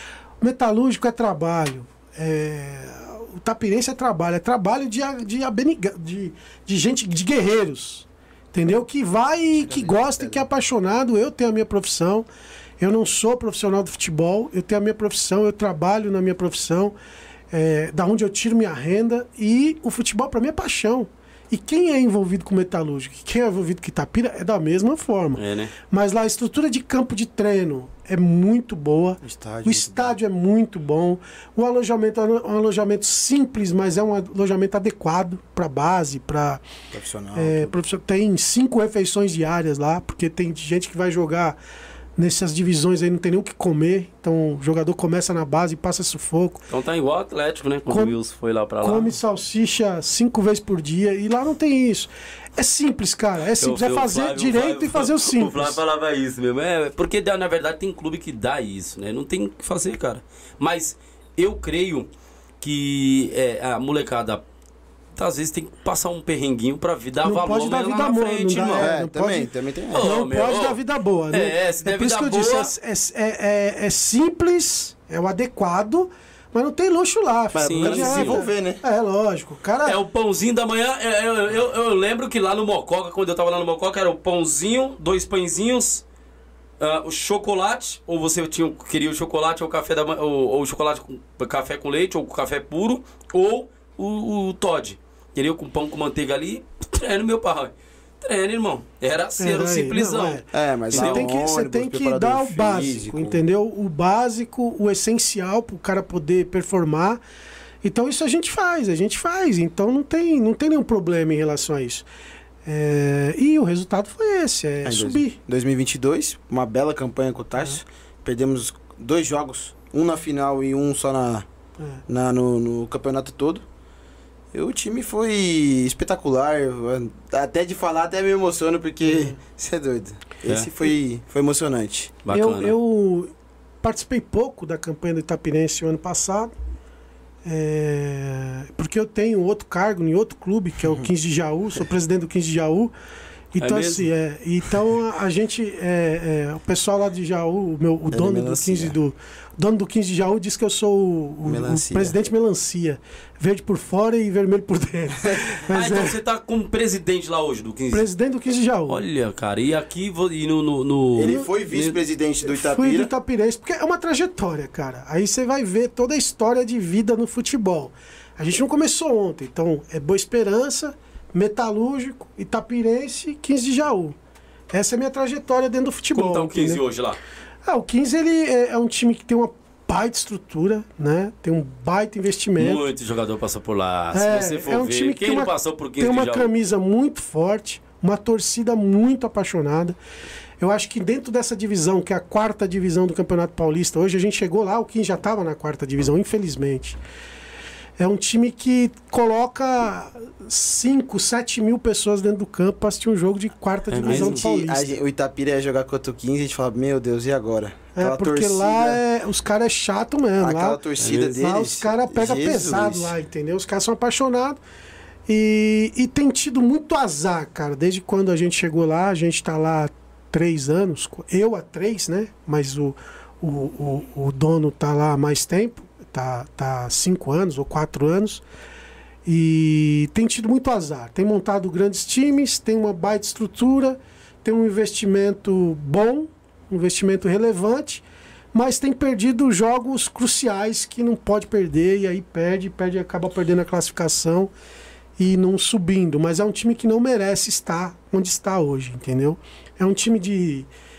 Metalúrgico é trabalho, é, o tapirense é trabalho, é trabalho de, de, abeniga- de, de gente, de guerreiros, entendeu? Que vai e que gosta e que é apaixonado. Eu tenho a minha profissão, eu não sou profissional do futebol, eu tenho a minha profissão, eu trabalho na minha profissão, é, da onde eu tiro minha renda e o futebol para mim é paixão. E quem é envolvido com metalúrgico, quem é envolvido com Itapira é da mesma forma. É, né? Mas lá a estrutura de campo de treino é muito boa. O estádio, O estádio é muito bom. O alojamento é um alojamento simples, mas é um alojamento adequado para base, para profissional. é, professor, tem cinco refeições diárias lá, porque tem gente que vai jogar nessas divisões aí, não tem nem o que comer. Então o jogador começa na base e passa sufoco. Então tá igual o Atlético, né? Quando Come- o Wilson foi lá pra lá. Come salsicha cinco vezes por dia. E lá não tem isso. É simples, cara. É simples. Eu- é eu- fazer Flávio- direito Flávio- e fazer o O Flávio simples. falava isso mesmo. É, porque dá- na verdade tem clube que dá isso, né? Não tem o que fazer, cara. Mas eu creio que é, a molecada às vezes tem que passar um perrenguinho pra vida, dar Não valor pode dar vida lá na boa, frente, não dá, irmão. É, não também, pode- também tem. Não meu, pode dar vida boa, né? É, se der por isso que eu boa- disse, é, é, é, é simples, é o adequado, mas não tem luxo lá. Mas Sim, pra desenvolver, né? É, lógico. Cara. É o pãozinho da manhã. é, Eu, eu, eu lembro que lá no Mococa, quando eu tava lá no Mococa, era o pãozinho, dois pãezinhos, ah, o chocolate, ou você tinha, queria o chocolate ou o café da manhã, ou, ou o chocolate com café com leite, ou com café puro, ou o, o Todd. Queria com pão com manteiga ali, treino, meu pai. Treino, irmão. Era ser o aí. simplesão. Não, é. É, mas Você tem que, você tem que dar o físico. básico, entendeu? O básico, o essencial para o cara poder performar. Então isso a gente faz, a gente faz. Então não tem, não tem nenhum problema em relação a isso. É, e o resultado foi esse, é Aí, dois- subir. 2022, uma bela campanha com o Tarso. Perdemos dois jogos, um na final e um só na, É. na- no, no campeonato todo. O time foi espetacular. Até de falar até me emociono porque você é doido. É. Esse foi, foi emocionante. Bacana. Eu, eu participei pouco da campanha do Itapirense o ano passado, é, porque eu tenho outro cargo em outro clube, que é o 15 de Jaú, sou presidente do 15 de Jaú. Então, É assim, é, então a, gente, é, é, o pessoal lá de Jaú, o, meu, o Ele dono do melancia. 15 do, dono do 15 de Jaú diz que eu sou o, o- o Melancia. presidente melancia, verde por fora e vermelho por dentro. Ah, Mas então é, você tá como presidente lá hoje do 15. presidente do 15 de Jaú. Olha, cara, e aqui e no. no, no- Ele foi vice-presidente do Fui do Itapira. Itapirense, porque é uma trajetória, cara. Aí você vai ver toda a história de vida no futebol. A gente não começou ontem. Então, é Boa Esperança, Metalúrgico, Itapirense, 15 de Jaú. Essa é a minha trajetória dentro do futebol. Como tá o 15 entendeu? hoje lá? Ah, o 15 ele é, é um time que tem uma baita estrutura, né? Tem um baita investimento. Muito jogador passou por lá. É, Se você for é um ver, time que quem tem não uma- passou por 15 Tem uma camisa muito forte, uma torcida muito apaixonada. Eu acho que dentro dessa divisão, que é a quarta divisão do Campeonato Paulista, hoje a gente chegou lá, o 15 já estava na quarta divisão, infelizmente. É um time que coloca 5, 7 mil pessoas dentro do campo para assistir um jogo de quarta É divisão do Paulista. gente- o Itapira ia jogar contra o 15 e a gente fala, meu Deus, e agora? É, porque lá é, os caras é chato mesmo. Aquela Lá, torcida É deles. Lá os caras pegam pesado lá, entendeu? Os caras são apaixonados. E, e tem tido muito azar, cara. Desde quando a gente chegou lá, a gente tá lá há três anos. Eu há três, né? Mas o, o, o, o dono tá lá há mais tempo. Tá, tá cinco anos ou quatro anos. E tem tido muito azar. Tem montado grandes times, tem uma baita estrutura, tem um investimento bom, um investimento relevante, mas tem perdido jogos cruciais que não pode perder, e aí perde, perde, acaba perdendo a classificação e não subindo. Mas é um time que não merece estar onde está hoje, entendeu? É um time de,